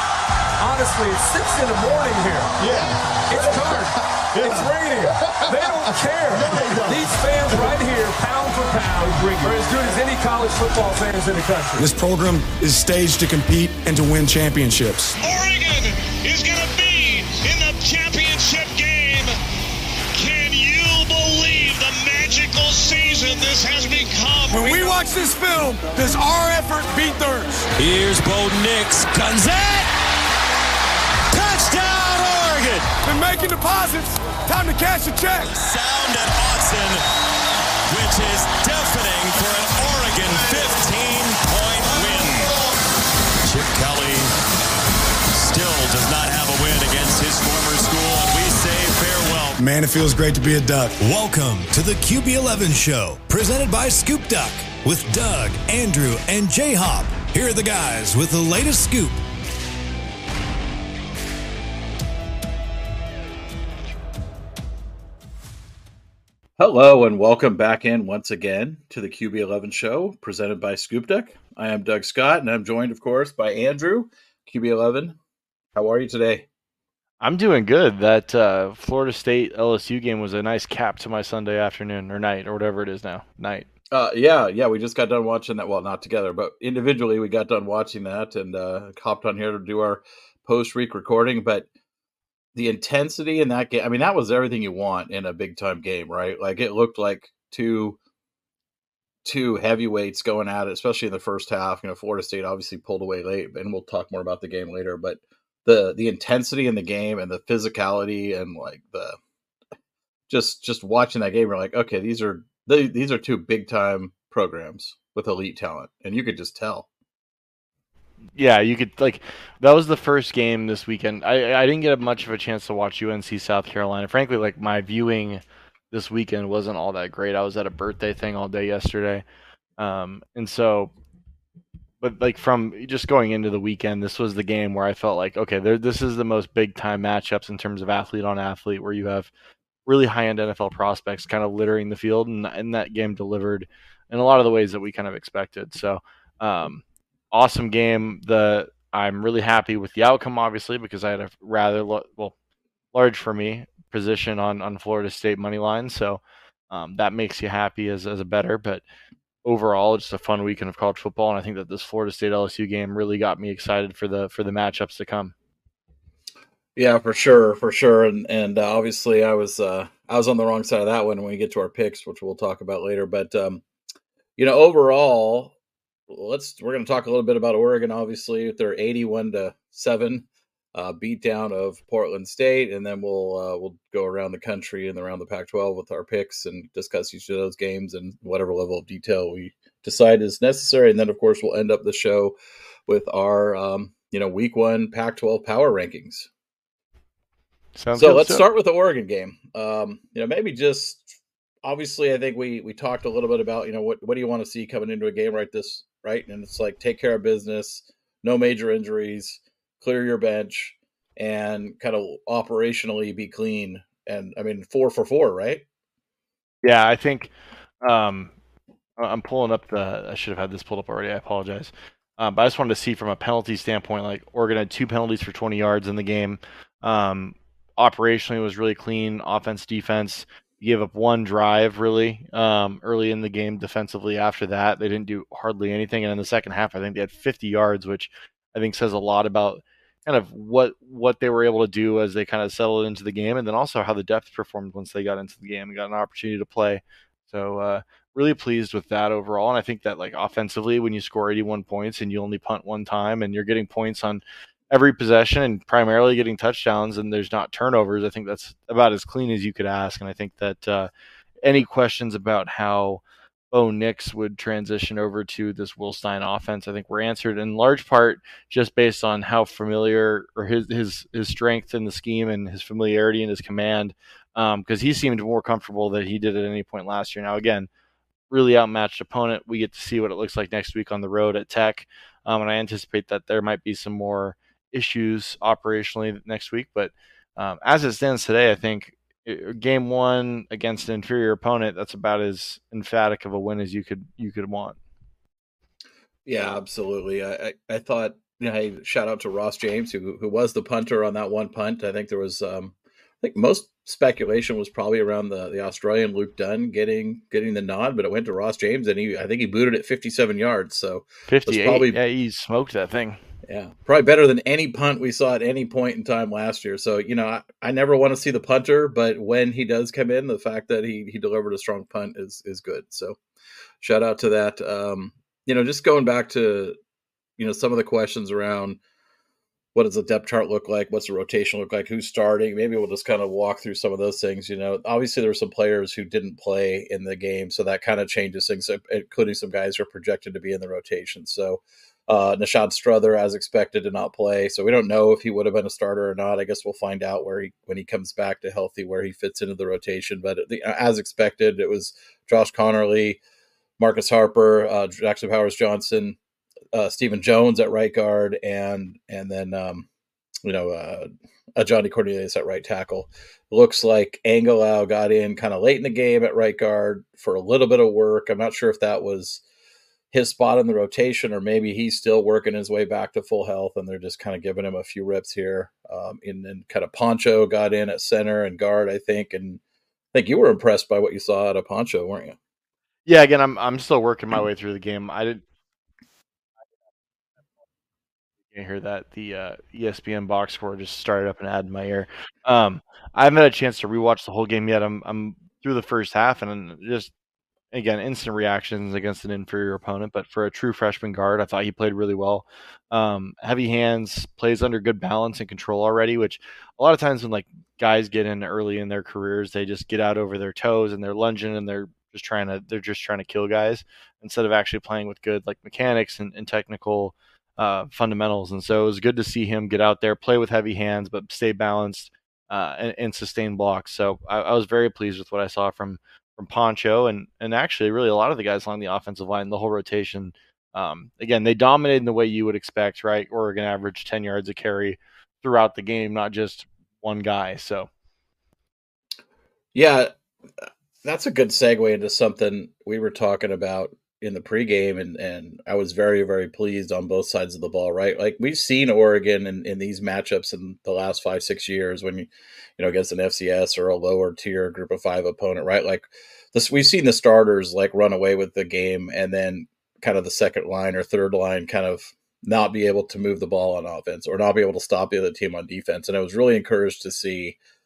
Honestly, it's six in the morning here. Yeah. It's dark. It's raining. They don't care. These fans right here, pound for pound, are as good as any college football fans in the country. This program is staged to compete and to win championships. Oregon season this has become? When we watch this film, does our effort beat theirs? Here's Bo Nix. Guns it! Touchdown, Oregon! Been making deposits. Time to cash a check. Sound at Austin, which is deafening for an Man, it feels great to be a Duck. Welcome to the QB11 Show, presented by Scoop Duck, with Doug, Andrew, and J Hop. Here are the guys with the latest scoop. Hello and welcome back in once again to the QB11 show presented by Scoop Duck. I am Doug Scott and I'm joined, of course, by Andrew, QB11. How are you today? I'm doing good. That uh, Florida State LSU game was a nice cap to my Sunday afternoon or night or whatever it is now. Night. Uh, yeah, yeah, we just got done watching that. Well, not together, but individually, we got done watching that and uh, hopped on here to do our post week recording. But the intensity in that game, I mean, that was everything you want in a big time game, right? Like it looked like two two heavyweights going at it, especially in the first half. You know, Florida State obviously pulled away late, and we'll talk more about the game later. But the the intensity in the game and the physicality and like the just just watching that game, you're like, okay, these are they, these are two big time programs with elite talent, and you could just tell. Yeah, you could like that was the first game this weekend. I I didn't get much of a chance to watch UNC South Carolina. Frankly, like my viewing this weekend wasn't all that great. I was at a birthday thing all day yesterday, um, and so, but like from just going into the weekend, this was the game where I felt like okay, there this is the most big time matchups in terms of athlete on athlete, where you have really high end NFL prospects kind of littering the field, and, and that game delivered in a lot of the ways that we kind of expected. So, um, awesome game. The I'm really happy with the outcome, obviously, because I had a rather lo- well large for me position on on Florida State money line, so um, that makes you happy as as a better. But overall, it's a fun weekend of college football, and I think that this Florida State LSU game really got me excited for the for the matchups to come. Yeah, for sure, for sure, and and uh, obviously I was uh, I was on the wrong side of that one when we get to our picks, which we'll talk about later. But um, you know, overall, let's we're going to talk a little bit about Oregon. Obviously, they're eighty-one to seven uh, beatdown of Portland State, and then we'll uh, we'll go around the country and around the Pac-12 with our picks and discuss each of those games and whatever level of detail we decide is necessary. And then, of course, we'll end up the show with our um, you know Week One Pac-12 power rankings. Sounds so let's start with the Oregon game. Um, you know, maybe just obviously, I think we we talked a little bit about you know what what do you want to see coming into a game right this right, and it's like take care of business, no major injuries, clear your bench, and kind of operationally be clean. And I mean, four for four, right? Yeah, I think um, I'm pulling up the. I should have had this pulled up already. I apologize. Um, but I just wanted to see from a penalty standpoint, like Oregon had two penalties for 20 yards in the game. Um, operationally, was really clean. Offense, defense. Gave up one drive really um, early in the game defensively. After that, they didn't do hardly anything. And in the second half, I think they had 50 yards, which I think says a lot about kind of what what they were able to do as they kind of settled into the game, and then also how the depth performed once they got into the game and got an opportunity to play. So uh, really pleased with that overall, and I think that like offensively, when you score 81 points and you only punt one time, and you're getting points on every possession and primarily getting touchdowns, and there's not turnovers, I think that's about as clean as you could ask. And I think that uh, any questions about how Bo Nix would transition over to this Will Stein offense, I think were answered in large part just based on how familiar or his his his strength in the scheme and his familiarity and his command. Because he seemed more comfortable than he did at any point last year. Now, again, really outmatched opponent. We get to see what it looks like next week on the road at Tech, um, and I anticipate that there might be some more issues operationally next week. But um, as it stands today, I think game one against an inferior opponent, that's about as emphatic of a win as you could you could want. Yeah, absolutely. I I, I thought you know, hey, shout out to Ross James who who was the punter on that one punt. I think there was um I think most speculation was probably around the, the Australian Luke Dunn getting getting the nod, but it went to Ross James and he I think he booted it 57 yards. So 58. Probably, yeah, he smoked that thing. Yeah, probably better than any punt we saw at any point in time last year. So you know, I, I never want to see the punter, but when he does come in, the fact that he he delivered a strong punt is is good. So shout out to that. Um, you know, just going back to you know some of the questions around what does the depth chart look like? What's the rotation look like? Who's starting? Maybe we'll just kind of walk through some of those things. You know, obviously there were some players who didn't play in the game, so that kind of changes things, including some guys who are projected to be in the rotation. So uh, Nishad Strother, as expected, did not play, so we don't know if he would have been a starter or not. I guess we'll find out where he when he comes back to healthy, where he fits into the rotation. But the, as expected, it was Josh Conerly, Marcus Harper, uh, Jackson Powers Johnson, uh, Stephen Jones at right guard, and and then um, you know uh, Johnny Cornelius at right tackle. Looks like Angilau got in kind of late in the game at right guard for a little bit of work. I'm not sure if that was his spot in the rotation, or maybe he's still working his way back to full health, and they're just kind of giving him a few reps here. Um, and then kind of Poncho got in at center and guard, I think, and I think you were impressed by what you saw out of Poncho, weren't you? Yeah, again, I'm I'm still working my way through the game. I didn't. You hear that the uh, ESPN box score just started up and added my ear. Um, I haven't had a chance to rewatch the whole game yet. I'm I'm through the first half and just again, instant reactions against an inferior opponent, but for a true freshman guard, I thought he played really well. Um, heavy hands, plays under good balance and control already, which a lot of times when like guys get in early in their careers, they just get out over their toes and they're lunging and they're just trying to they're just trying to kill guys instead of actually playing with good like mechanics and, and technical uh, fundamentals. And so it was good to see him get out there, play with heavy hands, but stay balanced uh, and, and sustain blocks. So I, I was very pleased with what I saw from from Poncho and and actually really a lot of the guys along the offensive line, the whole rotation. Um, again, they dominated in the way you would expect, right? Oregon averaged 10 yards a carry throughout the game, not just one guy. So, yeah, that's a good segue into something we were talking about in the pregame, and and I was very very pleased on both sides of the ball. Right, like we've seen Oregon in, in these matchups in the last five six years when you you know against an FCS or a lower tier group of five opponent. Right, like this we've seen the starters like run away with the game, and then kind of the second line or third line kind of not be able to move the ball on offense or not be able to stop the other team on defense. And I was really encouraged to see